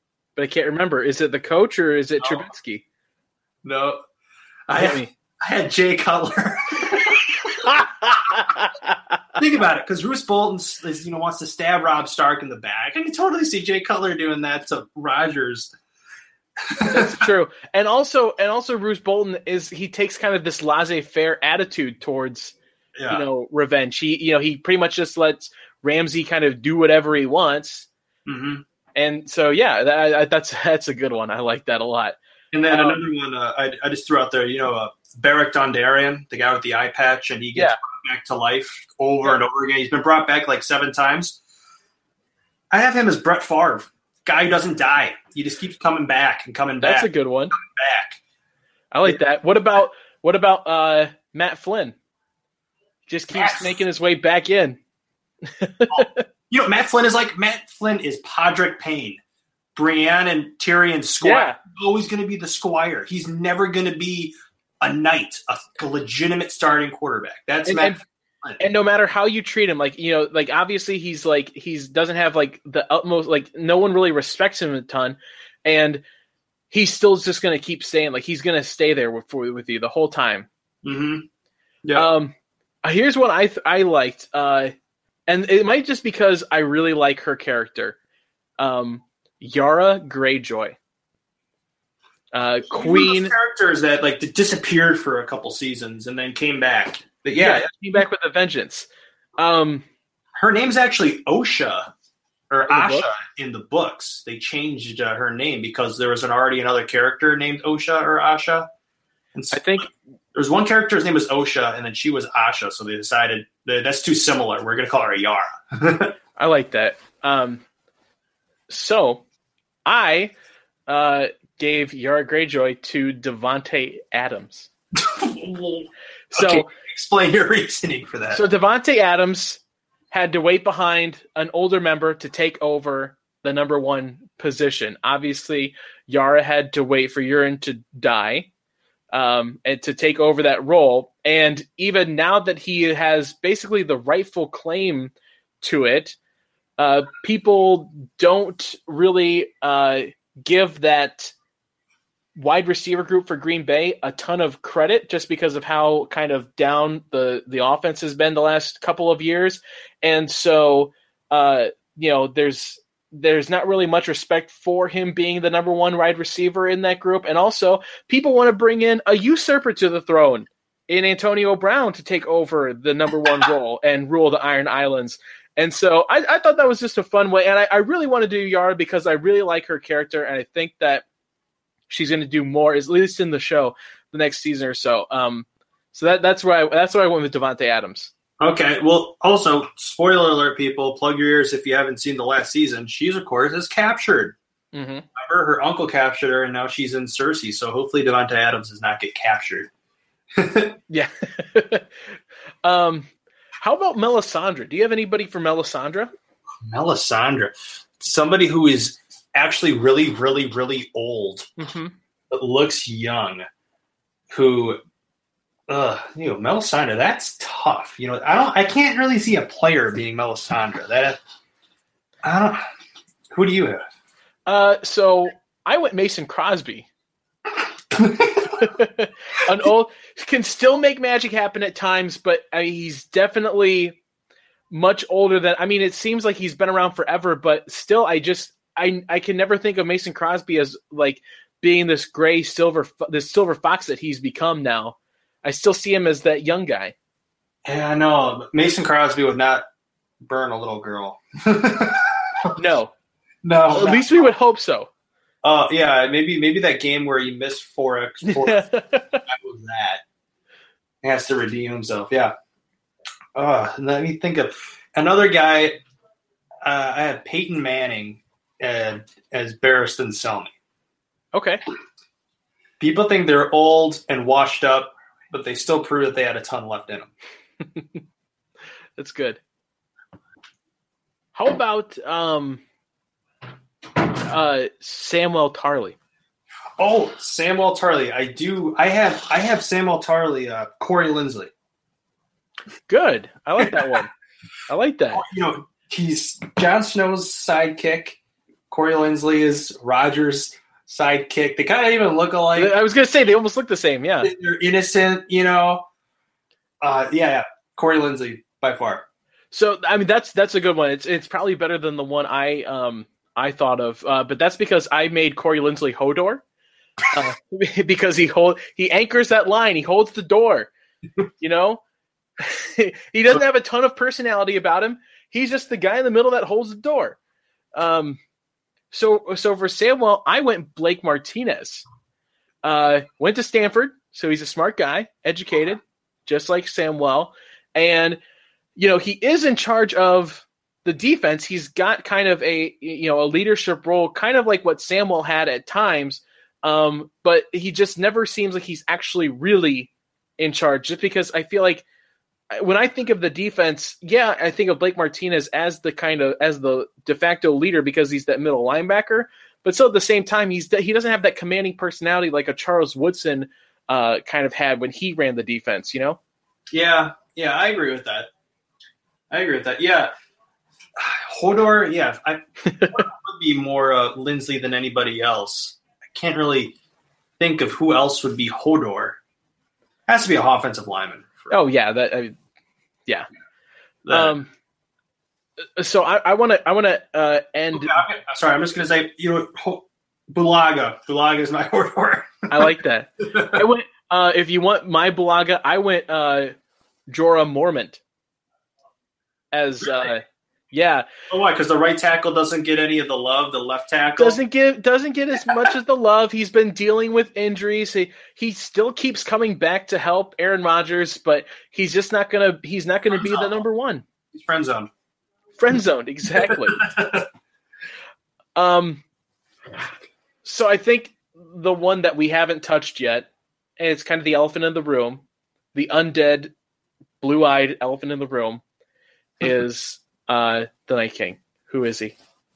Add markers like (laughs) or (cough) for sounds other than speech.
but I can't remember. Is it the coach or is it Oh. Trubisky? no, I had, me. I had Jay Cutler. (laughs) Think about it, because Roose Bolton is, you know wants to stab Robb Stark in the back. I can totally see Jay Cutler doing that to Rodgers. That's (laughs) true, and also, and also, Roose Bolton is he takes kind of this laissez-faire attitude towards yeah. you know revenge. He you know he pretty much just lets Ramsay kind of do whatever he wants, hmm and so yeah, that, that's (laughs) that's a good one. I like that a lot. And then Um, another one uh, I, I just threw out there. You know, uh, Beric Dondarrion, the guy with the eye patch, and he gets Yeah. brought back to life over Yeah. and over again. He's been brought back like seven times. I have him as Brett Favre, guy who doesn't die. He just keeps coming back and coming back, That's a good one. back. I like that. What about what about uh, Matt Flynn? Just keeps Yes. making his way back in. (laughs) You know, Matt Flynn is like Matt Flynn is Podrick Payne, Brienne and Tyrion Squire. Yeah. Always going to be the Squire. He's never going to be a knight, a, a legitimate starting quarterback. That's And- Matt. and- Flynn. And no matter how you treat him, like you know, like obviously he's like he's doesn't have like the utmost like no one really respects him a ton, and he still just gonna keep staying. Like he's gonna stay there with for, with you the whole time. hmm Yeah. Um, here's what I th- I liked, uh, and it might just because I really like her character, um, Yara Greyjoy, uh, Queen. Those characters that like disappeared for a couple seasons and then came back. But yeah, came back with a vengeance. Um, her name's actually Osha or In the Asha book? in the books. They changed uh, her name because there was an already another character named Osha or Asha. And so I think there was one character's name was Osha, and then she was Asha. So they decided that that's too similar. We're gonna call her Yara. (laughs) I like that. Um, so I uh, gave Yara Greyjoy to Davante Adams. (laughs) So Okay. Explain your reasoning for that. so Davante Adams had to wait behind an older member to take over the number one position. Obviously, Yara had to wait for Euron to die um, and to take over that role. And even now that he has basically the rightful claim to it, uh, people don't really uh, give that wide receiver group for Green Bay a ton of credit just because of how kind of down the the offense has been the last couple of years, and so uh, you know there's there's not really much respect for him being the number one wide receiver in that group, and also people want to bring in a usurper to the throne in Antonio Brown to take over the number one (laughs) role and rule the Iron Islands. And so I, I thought that was just a fun way, and I, I really want to do Yara because I really like her character, and I think that she's going to do more, at least in the show, the next season or so. Um, so that that's why I, that's why I went with Davante Adams. Okay. Well, also, spoiler alert, people, plug your ears if you haven't seen the last season. She's, of course, is captured. Mm-hmm. Remember, her uncle captured her, and now she's in Cersei. So hopefully, Davante Adams does not get captured. (laughs) Yeah. (laughs) um, how about Melisandre? Do you have anybody for Melisandre? Melisandre, somebody who is actually really, really, really old, Mm-hmm. but looks young. Who, uh, you know, Melisandre. That's tough. You know, I don't. I can't really see a player being Melisandre. That I don't. Who do you have? Uh, so I went Mason Crosby. (laughs) An old can still make magic happen at times, but I mean, he's definitely much older than. I mean, it seems like he's been around forever, but still, I just I I can never think of Mason Crosby as like being this gray silver this silver fox that he's become now. I still see him as that young guy. Yeah, I know. Mason Crosby would not burn a little girl. (laughs) No, No, At least we would hope so. Uh, yeah, maybe maybe that game where he missed four X. Four, (laughs) that was that. He has to redeem himself. Yeah. Uh, let me think of another guy. Uh, I have Peyton Manning uh, as Barristan Selmy. okay. People think they're old and washed up, but they still prove that they had a ton left in them. (laughs) That's good. How about um uh Samuel Tarly? Oh, Samuel Tarly. I do. I have. I have Samuel Tarly. Uh, Corey Linsley. Good. I like that one. I like that. (laughs) You know, he's Jon Snow's sidekick. Corey Linsley is Rodgers' sidekick. They kind of even look alike. I was gonna say they almost look the same, yeah. They're innocent, you know. Uh, yeah, yeah. Corey Linsley by far. So I mean that's that's a good one. It's it's probably better than the one I um I thought of, uh, but that's because I made Corey Linsley Hodor. Uh, (laughs) because he hold he anchors that line, he holds the door. (laughs) You know, (laughs) he doesn't have a ton of personality about him. He's just the guy in the middle that holds the door. Um, so so for Samuel, I went Blake Martinez. Uh, went to Stanford, so he's a smart guy, educated, just like Samuel, and you know he is in charge of the defense. He's got kind of a you know a leadership role, kind of like what Samuel had at times, um, but he just never seems like he's actually really in charge. Just because I feel like when I think of the defense, yeah, I think of Blake Martinez as the kind of as the de facto leader because he's that middle linebacker. But so at the same time, he's he doesn't have that commanding personality like a Charles Woodson uh, kind of had when he ran the defense. You know? Yeah, yeah, I agree with that. I agree with that. Yeah, Hodor. Yeah, I would be more uh, Linsley than anybody else. I can't really think of who else would be Hodor. Has to be an offensive lineman. For- Oh yeah, that I mean, yeah. that- Um, so I want to I want to uh, end. Okay, I'm, sorry, I'm just gonna say you know Ho- Bulaga. Bulaga is my (laughs) Hodor. I like that. I went. Uh, if you want my Bulaga, I went uh, Jorah Mormont as uh, yeah oh, why? Because the right tackle doesn't get any of the love. The left tackle doesn't get doesn't get as much as the (laughs) love. He's been dealing with injuries. He he still keeps coming back to help Aaron Rodgers, but he's just not gonna he's not gonna be the number one. He's friend zone. Friend zoned exactly. (laughs) Um, so I think the one that we haven't touched yet, and it's kind of the elephant in the room, the undead, blue-eyed elephant in the room, (laughs) is uh, the Night King. Who is he?